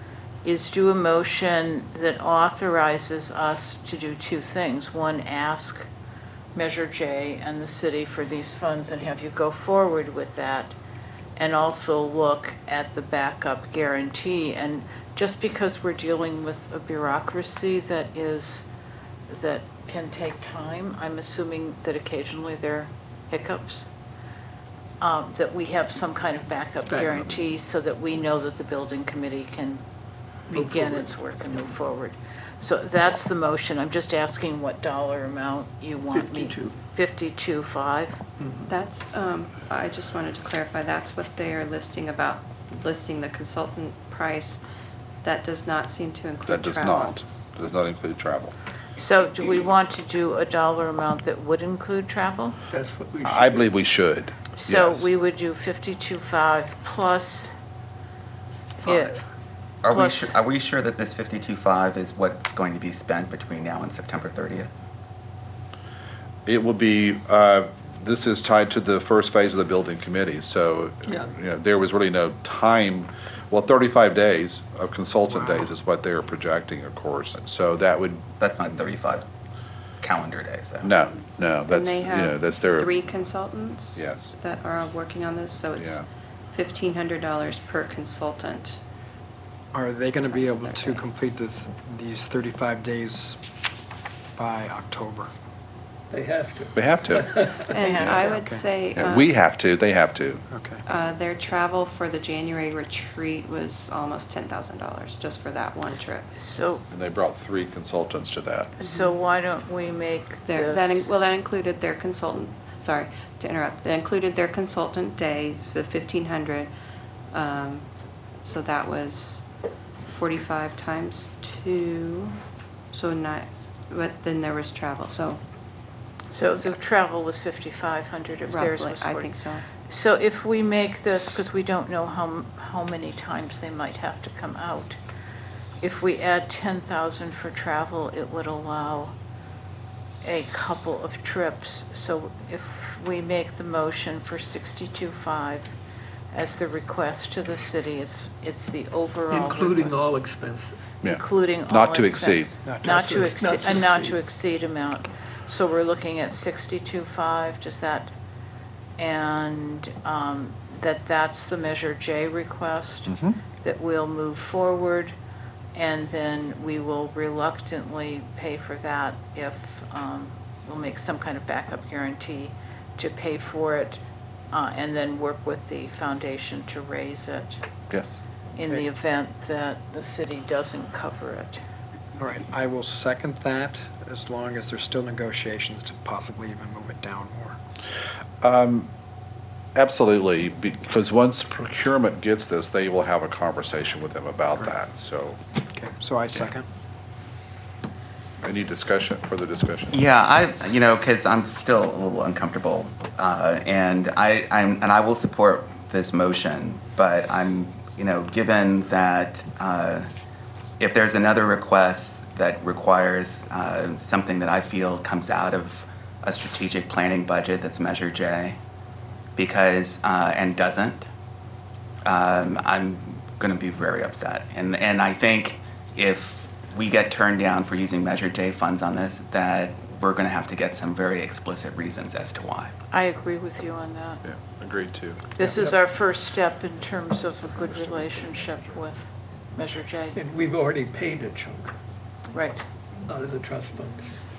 is do a motion that authorizes us to do two things. One, ask Measure J and the city for these funds and have you go forward with that. And also look at the backup guarantee. And just because we're dealing with a bureaucracy that is, that can take time, I'm assuming that occasionally there are hiccups um, that we have some kind of backup Backup. guarantee so that we know that the building committee can begin its work and move forward. So that's the motion. I'm just asking what dollar amount you want me. 52. Fifty-two, five? That's, um, I just wanted to clarify, that's what they are listing about, listing the consultant price. That does not seem to include That does travel. not, does not include travel. So do we want to do a dollar amount that would include travel? That's what we should. I believe we should. So Yes. we would do fifty-two, five plus. Five. Yeah. Are we, Plus- sure, are we sure that this 52.5 is what's going to be spent between now and September 30th? It will be, uh, this is tied to the first phase of the building committee, so, you Yeah. know, there was really no time, well, 35 days of consultant days is what they're projecting, of course. So that would, That's not 35 calendar days. though. no, no, And that's, they you know, have that's their. three consultants. Yes. That are working on this, so it's Yeah. fifteen hundred dollars per consultant. are they going to be Times able their to day. complete this, these 35 days by October? They have to. They have to. And have I to, would okay. say, Yeah, um, We have to, they have to. Okay. uh, their travel for the January retreat was almost ten thousand dollars, just for that one trip. So, And they brought three consultants to that. so why don't we make Their, that, in- this? well, that included their consultant, sorry to interrupt, that included their consultant days, the fifteen hundred. Um, so that was forty-five times two, so nine, but then there was travel, so So the travel was fifty-five hundred if theirs roughly, was I forty. think so. So if we make this, because we don't know how, m- how many times they might have to come out, if we add ten thousand for travel, it would allow a couple of trips. So if we make the motion for sixty-two five as the request to the city, it's, it's the overall. Including request. all expenses. Yeah. Including all. Not to exceed. expenses. Not to Not to exceed. exceed, a not to exceed amount. So we're looking at sixty-two five, does that, and um, that that's the Measure J request. Mhm. That we'll move forward, and then we will reluctantly pay for that if, um, we'll make some kind of backup guarantee to pay for it, uh, and then work with the foundation to raise it Yes. in the event that the city doesn't cover it. All right, I will second that as long as there's still negotiations to possibly even move it down more. Um, Absolutely, because once procurement gets this, they will have a conversation with them about that. So, Okay, so I second. any discussion, further discussion? Yeah, I you know because I'm still a little uncomfortable, uh, and I I'm, and I will support this motion, but I'm you know given that uh, if there's another request that requires uh, something that I feel comes out of a strategic planning budget that's Measure J, because uh, and doesn't, um, I'm going to be very upset. And, and I think if we get turned down for using Measure J funds on this, that we're going to have to get some very explicit reasons as to why. I agree with you on that. Yeah, agreed to. This is our first step in terms of a good relationship with Measure J. And we've already paid a chunk Right. out of the trust fund.